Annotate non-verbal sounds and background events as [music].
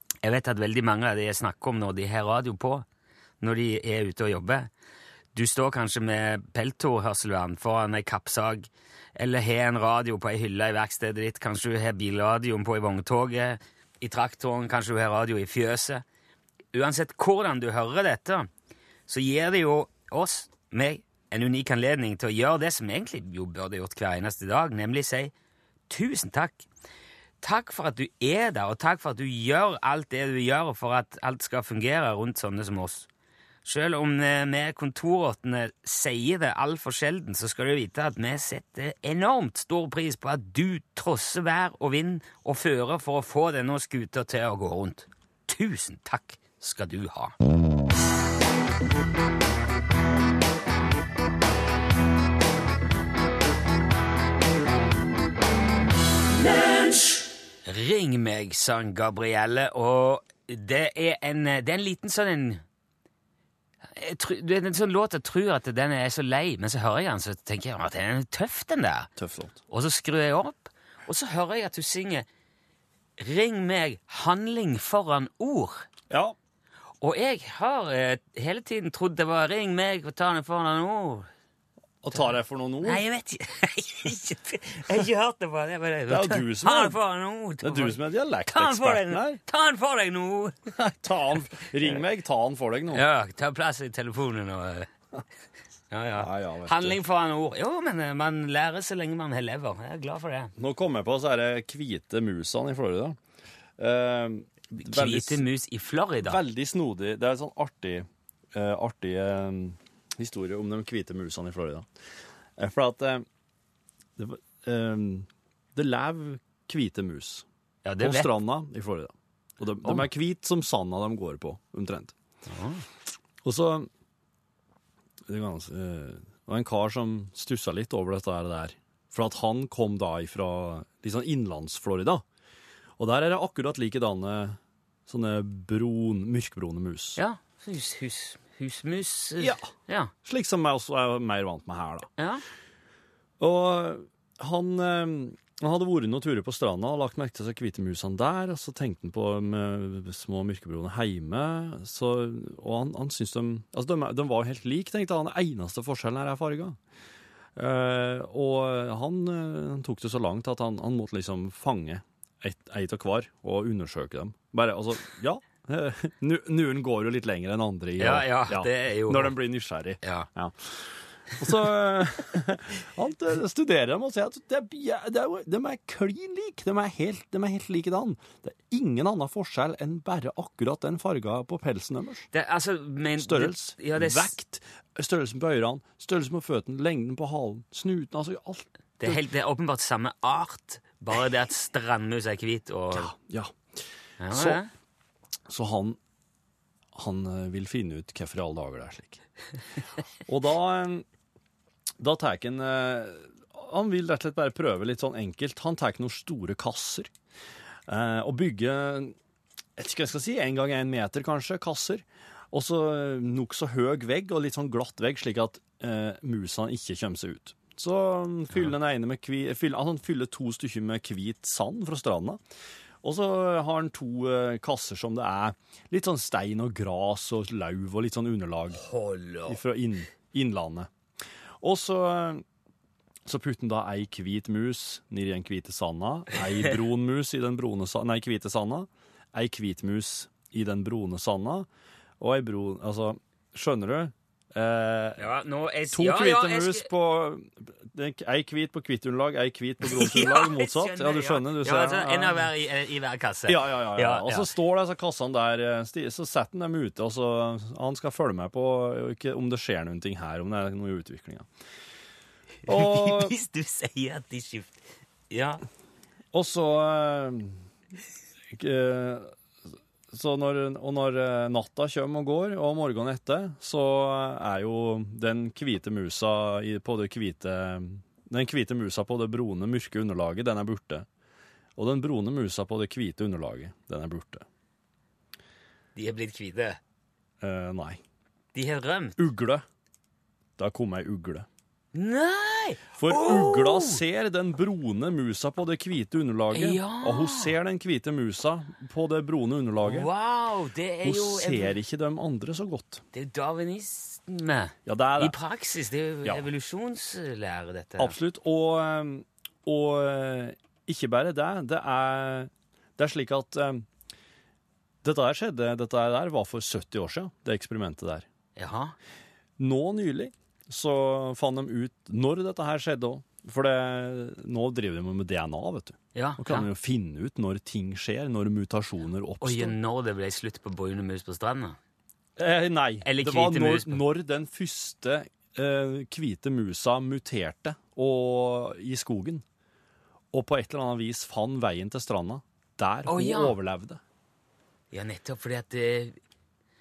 Jeg vet at veldig mange av de jeg snakker om når de har radio på, når de er ute og jobber Du står kanskje med peltorhørselvern foran ei kappsag, eller har en radio på ei hylle i verkstedet ditt, kanskje du har bilradioen på i vogntoget, i traktoren, kanskje du har radio i fjøset. Uansett hvordan du hører dette, så gir det jo oss, meg, en unik anledning til å gjøre det som egentlig jo burde gjort hver eneste dag, nemlig si tusen takk takk for at du er der, og takk for at du gjør alt det du gjør for at alt skal fungere rundt sånne som oss. Selv om eh, vi kontorrottene sier det altfor sjelden, så skal du vite at vi setter enormt stor pris på at du trosser vær og vind og føre for å få denne skuta til å gå rundt. Tusen takk skal du ha. Ring meg, sang Gabrielle, og det er en, det er en liten sånn en jeg tru- det er en sånn låt jeg tror at den er så lei, men så hører jeg den, så tenker jeg at den er tøff, den der. Tøff låt. Og så skrur jeg opp, og så hører jeg at hun synger Ring meg handling foran ord. Ja. Og jeg har eh, hele tiden trodd det var ring meg og ta den foran ord. Og tar jeg for noen ord? Nei, jeg vet ikke. [laughs] Jeg har ikke hørt det på det. bare- Det er jo du som Ta er- den foran ord. Det er Ta du som er den for dialekteksperten her. deg, ta den for deg nå! Ta han, ring meg, ta han for deg nå. Ja, ta plass i telefonen og eh. Ja, ja. Ja, ja, vet du. Handling foran ord. Jo, men eh, man lærer så lenge man har lever. Jeg er glad for det. Nå kom jeg på så er det hvite musene i Florida. Eh, veldig, Hvite mus i Florida. veldig snodig. Det er en sånn artig, eh, artig eh, historie om de hvite musene i Florida. Eh, for at eh, det, eh, det lever hvite mus Ja, det på vet stranda i Florida. Og de, de er hvite som sanda de går på, omtrent. Og så det, er gans- eh, det var en kar som stussa litt over dette her der. For at han kom da ifra liksom innlands-Florida. Og der er det akkurat likedanne sånne brun, mørkbrune mus. Ja. Hus, hus, husmus. eh, Ja. ja. Slik som jeg også er mer vant med her, da. Ja. Og han eh, Han hadde vært noen turer på stranda og lagt merke til seg hvite musene der. Og så tenkte han på med små mørkebroene hjemme. Så, og han, han syntes de Altså, de, de var jo helt like, tenkte han. Den eneste forskjellen her er farga. Eh, og han, eh, han tok det så langt at han, han måtte liksom fange ett et av hver og undersøke dem. Bare, altså, ja. [laughs] eh, nu- Noen går jo litt lenger enn andre i, Ja, ja, det er jo- når de blir nysgjerrig. Ja. Og så [laughs] han eh, studerer dem og sier at det, er- det er, jo- de er klin like. De er helt, de er helt likedan. Det er ingen annen forskjell enn bare akkurat den farga på pelsen deres. Det, altså, men, Størrelse, det- ja, det, er s- vekt, størrelsen på ørene, størrelsen på føttene, lengden på halen, snuten altså alt. Det er, helt, det er åpenbart samme art, bare det at strandmus er hvit og Ja. Ja, så- ja. Så han, han eh, vil finne ut hvorfor i alle dager det er slik. [laughs] Og da, eh, da tar han eh, Han vil rett og slett bare prøve litt sånn enkelt. Han tar noen store kasser eh, og bygger jeg vet ikke hva jeg skal si, en gang en meter kanskje, kasser. Og så nokså høy vegg og litt sånn glatt vegg, slik at eh, musene ikke kommer seg ut. Så han fyller den ene med kvi, fyller, altså han fyller to stykker med hvit sand fra stranda. Og så har han to eh, kasser som det er litt sånn stein og gras og lauv og litt sånn underlag Hold opp. fra inn, innlandet. Og så, så putter han da ei hvit mus ned i den hvite sanda, [laughs] ei brun mus i den brune sa- nei, hvite sanda, ei hvit mus i den brune sanda, og ei brun Altså, skjønner du? Eh, Ja, nå er, to ja, ja, hvite jeg mus skal- på Ei hvit på hvitt underlag, ei hvit [laughs] på brunt Ja, underlag, jeg motsatt. Ja, du skjønner, du ja. ser. Ja, altså, en ja. av hver i, i hver kasse. Ja, ja, ja. Ja, ja. Og så ja. står disse kassene der, eh, sti- så setter han dem ute, og så han skal følge med på eh, ikke- om det skjer noen ting her, om det er noe i utviklinga. [laughs] Og, Hvis du sier at de skifter Ja. og så eh, ikke- eh, så når, Og når eh, natta kommer og går, og morgenen etter, så er jo den hvite musa i- på det hvite Den hvite musa på det brune, mørke underlaget, den er borte. Og den brune musa på det hvite underlaget, den er borte. De er blitt hvite. Eh, nei. De har rømt. Ugle. Da kom ei ugle. Nei! For ugla ser den brune musa på det hvite underlaget. Ja. Og hun ser den hvite musa på det brune underlaget. Wow! Det er Hun jo ser ikke de andre så godt. Det er jo darwinisme. Ja, det er I det. praksis. Det er jo Ja. evolusjonslære, dette. Absolutt. Og, ehm, og eh, ikke bare det. Det er, det er slik at ehm, dette her skjedde, dette her der var for 70 år siden, det eksperimentet der. Jaha. Nå nylig så fant de ut når dette her skjedde òg. For det, nå driver de med DNA, vet du. Ja. Nå kan ja. man jo finne ut når ting skjer, når mutasjoner Og ja, oppstår. når det ble slutt på brune mus på stranda? eh, nei, Eller det var hvite når, mus. når den første eh, hvite musa muterte og, i skogen, og på et eller annet vis fant veien til stranda, der Å, hun ja. overlevde. Ja, nettopp fordi at det,